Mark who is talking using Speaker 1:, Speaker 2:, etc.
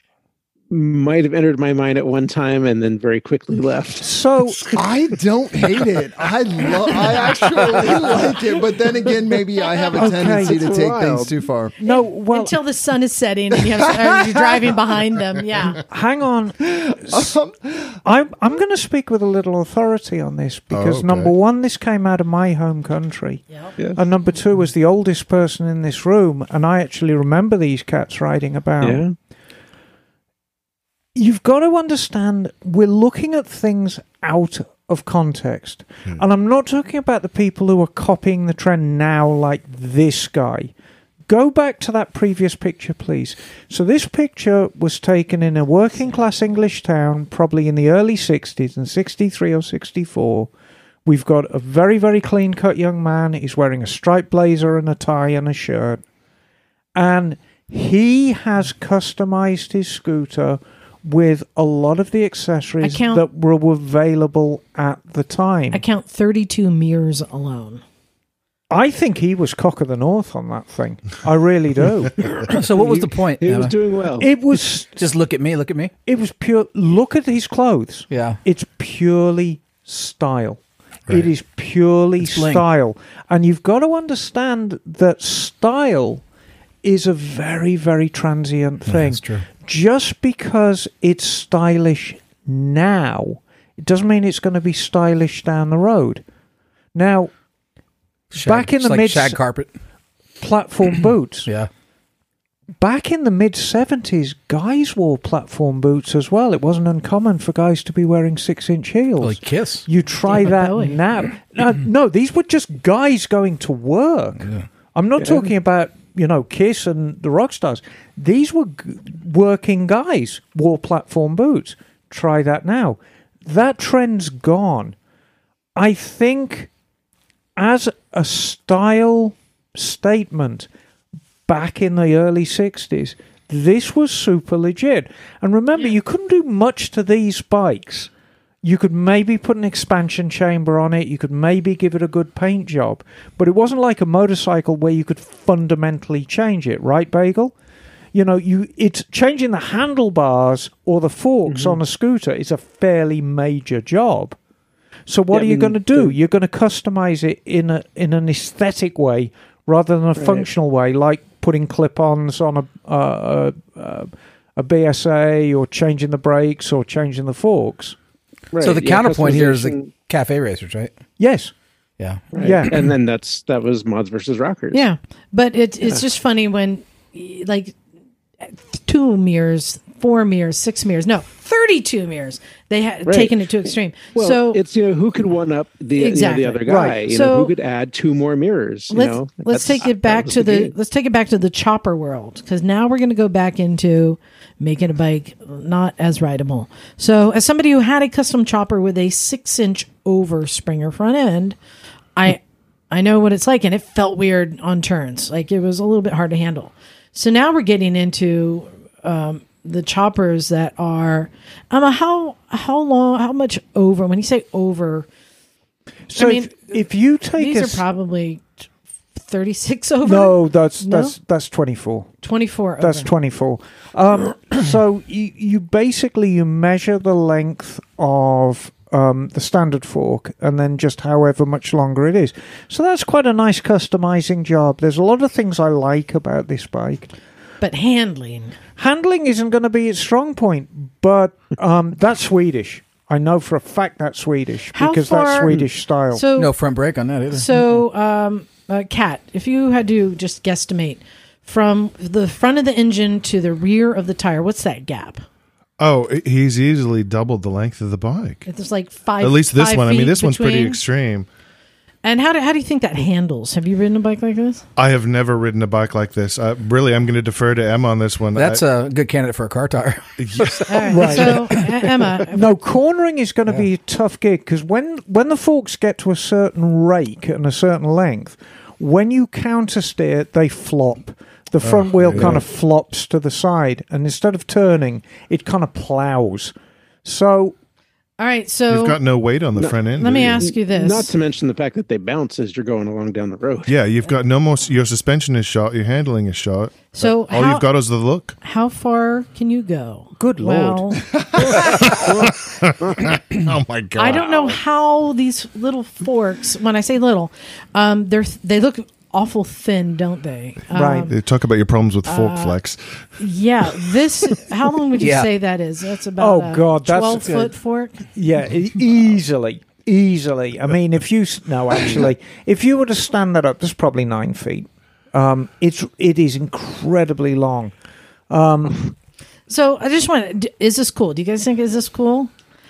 Speaker 1: might have entered my mind at one time and then very quickly left.
Speaker 2: So
Speaker 3: I don't hate it. I love. I actually like it. But then again, maybe I have a
Speaker 2: Okay.
Speaker 3: tendency to
Speaker 1: It's
Speaker 3: take
Speaker 1: wild.
Speaker 3: things too far.
Speaker 2: no, well,
Speaker 4: Until the sun is setting and you have, or you're driving behind them. Yeah.
Speaker 2: hang on. I'm I'm going to speak with a little authority on this because
Speaker 5: okay.
Speaker 2: number one, this came out of my home country.
Speaker 4: Yep.
Speaker 2: And number two was the oldest person in this room, and I actually remember these cats riding about.
Speaker 1: Yeah.
Speaker 2: You've got to understand we're looking at things out of context. And I'm not talking about the people who are copying the trend now, like this guy. Go back to that previous picture, please. So, this picture was taken in a working class English town, probably in the early 60s, in 63 or 64. We've got a very, very clean cut young man. He's wearing a striped blazer and a tie and a shirt. And he has customized his scooter with a lot of the accessories
Speaker 4: I count-
Speaker 2: that were available at the time.
Speaker 4: I count 32 mirrors alone.
Speaker 2: I think he was cock of the north on that thing. I really do.
Speaker 6: so what was the point?
Speaker 1: He was
Speaker 6: Emma?
Speaker 1: doing well.
Speaker 2: it was
Speaker 6: Just look at me. Look at me.
Speaker 2: it was pure. Look at his clothes.
Speaker 6: Yeah.
Speaker 2: It's purely style. It
Speaker 5: Right.
Speaker 2: is purely
Speaker 6: It's bling.
Speaker 2: style, and you've got to understand that style is a very very transient thing.
Speaker 5: that's true.
Speaker 2: Just because it's stylish now, it doesn't mean it's going to be stylish down the road. Now,
Speaker 6: Shag-
Speaker 2: Back in
Speaker 6: it's
Speaker 2: the
Speaker 6: like
Speaker 2: mid-
Speaker 6: shag carpet.
Speaker 2: platform boots.
Speaker 6: Yeah.
Speaker 2: back in the mid 70s, guys wore platform boots as well. It wasn't uncommon for guys to be wearing six inch heels.
Speaker 6: Like kiss.
Speaker 2: you try
Speaker 4: Yeah,
Speaker 2: that
Speaker 4: Bowie.
Speaker 2: now. No, no, these were just guys going to work. I'm not talking about, you know, Kiss and the rock stars. These were g- working guys, wore platform boots. Try that now. That trend's gone. I think as a style statement back in the early 60s, this was super legit. And remember, you couldn't do much to these bikes. You could maybe put an expansion chamber on it, you could maybe give it a good paint job, but it wasn't like a motorcycle where you could fundamentally change it, right, Bagel? You know, you it's changing the handlebars or the forks on a scooter is a fairly major job. So what
Speaker 1: Yeah,
Speaker 2: are
Speaker 1: I
Speaker 2: you
Speaker 1: mean,
Speaker 2: going to do?
Speaker 1: the-
Speaker 2: You're going to customize it in a in an aesthetic way rather than a functional way, like putting clip-ons on a uh, a, a BSA or changing the brakes or changing the forks.
Speaker 1: Right,
Speaker 6: So the
Speaker 1: yeah,
Speaker 6: counterpoint here is the
Speaker 1: customization-
Speaker 6: cafe racers, right?
Speaker 2: Yes,
Speaker 6: Yeah.
Speaker 1: right.
Speaker 2: yeah.
Speaker 1: and then that's that was mods versus rockers.
Speaker 4: Yeah. But it, it's just funny when, eh, like, two mirrors, four mirrors, six mirrors. No, 32 mirrors. They had
Speaker 1: Right.
Speaker 4: taken it to extreme.
Speaker 1: Well,
Speaker 4: so
Speaker 1: it's you know who could one up the you know,
Speaker 4: Exactly.
Speaker 1: the other guy.
Speaker 2: Right.
Speaker 1: You
Speaker 4: So-
Speaker 1: know who could add two more mirrors. You
Speaker 4: let's
Speaker 1: know?
Speaker 4: let's
Speaker 1: That's-
Speaker 4: take it
Speaker 1: that
Speaker 4: back
Speaker 1: was
Speaker 4: to the
Speaker 1: game.
Speaker 4: let's take it back to the chopper world because now we're going to go back into making a bike not as rideable. So, as somebody who had a custom chopper with a six inch over Springer front end, I I know what it's like, and it felt weird on turns. Like it was a little bit hard to handle. So now we're getting into um, the choppers that are. Um, how how long? How much over? When you say over,
Speaker 2: So
Speaker 4: I mean,
Speaker 2: if, if you take a
Speaker 4: these
Speaker 2: s-
Speaker 4: are probably thirty six over.
Speaker 2: no, that's
Speaker 4: No?
Speaker 2: that's that's twenty four.
Speaker 4: 24
Speaker 2: That's
Speaker 4: over.
Speaker 2: 24. Um, so you, you basically you measure the length of um, the standard fork and then just however much longer it is. So that's quite a nice customizing job. There's a lot of things I like about this bike.
Speaker 4: but handling
Speaker 2: Handling isn't going to be its strong point, but um, that's Swedish. I know for a fact that's Swedish
Speaker 4: How
Speaker 2: because that's
Speaker 4: far-
Speaker 2: Swedish style.
Speaker 4: so
Speaker 6: No front brake on that either.
Speaker 4: so um uh, cat if you had to just guesstimate from the front of the engine to the rear of the tire what's that gap
Speaker 5: Oh, i- he's easily doubled the length of the bike.
Speaker 4: It's like five.
Speaker 5: At least this
Speaker 4: five
Speaker 5: one. I mean,
Speaker 4: feet
Speaker 5: this one's pretty
Speaker 4: between.
Speaker 5: extreme.
Speaker 4: And how do how do you think that handles? Have you ridden a bike like this?
Speaker 5: I have never ridden a bike like this. I, really, I'm going to defer to Em on this one.
Speaker 6: That's
Speaker 5: I,
Speaker 6: a good candidate for a car tire.
Speaker 4: All right. So E- Emma,
Speaker 2: No, cornering is going to be a tough gig because when when the forks get to a certain rake and a certain length, when you countersteer, they flop. The front wheel kind of flops to the side, and instead of turning, it kind of plows. So
Speaker 4: all right. So
Speaker 5: you've got no weight on the front end.
Speaker 4: let
Speaker 5: do
Speaker 4: me
Speaker 5: you?
Speaker 4: ask you this.
Speaker 1: Not to mention the fact that they bounce as you're going along down the road.
Speaker 5: Yeah, you've got no more. Your suspension is shot. Your handling is shot. Uh,
Speaker 4: so
Speaker 5: All
Speaker 4: how,
Speaker 5: you've got is the look.
Speaker 4: how far can you go?
Speaker 2: Good
Speaker 4: Well,
Speaker 5: Oh my god!
Speaker 4: I don't know how these little forks. When I say little, um, they're they look awful thin, don't they? Um,
Speaker 2: Right.
Speaker 5: They talk about your problems with fork
Speaker 4: Uh,
Speaker 5: flex.
Speaker 4: Yeah. This. How long would you
Speaker 6: Yeah.
Speaker 4: say that is? That's about.
Speaker 2: Oh,
Speaker 4: a
Speaker 2: God, that's-
Speaker 4: Twelve foot fork.
Speaker 2: yeah, e- easily, easily. I mean, if you s- no, actually, if you were to stand that up, that's probably nine feet. Um, it's it is incredibly long.
Speaker 4: So I just want. to Is this cool? Do you guys think is this cool,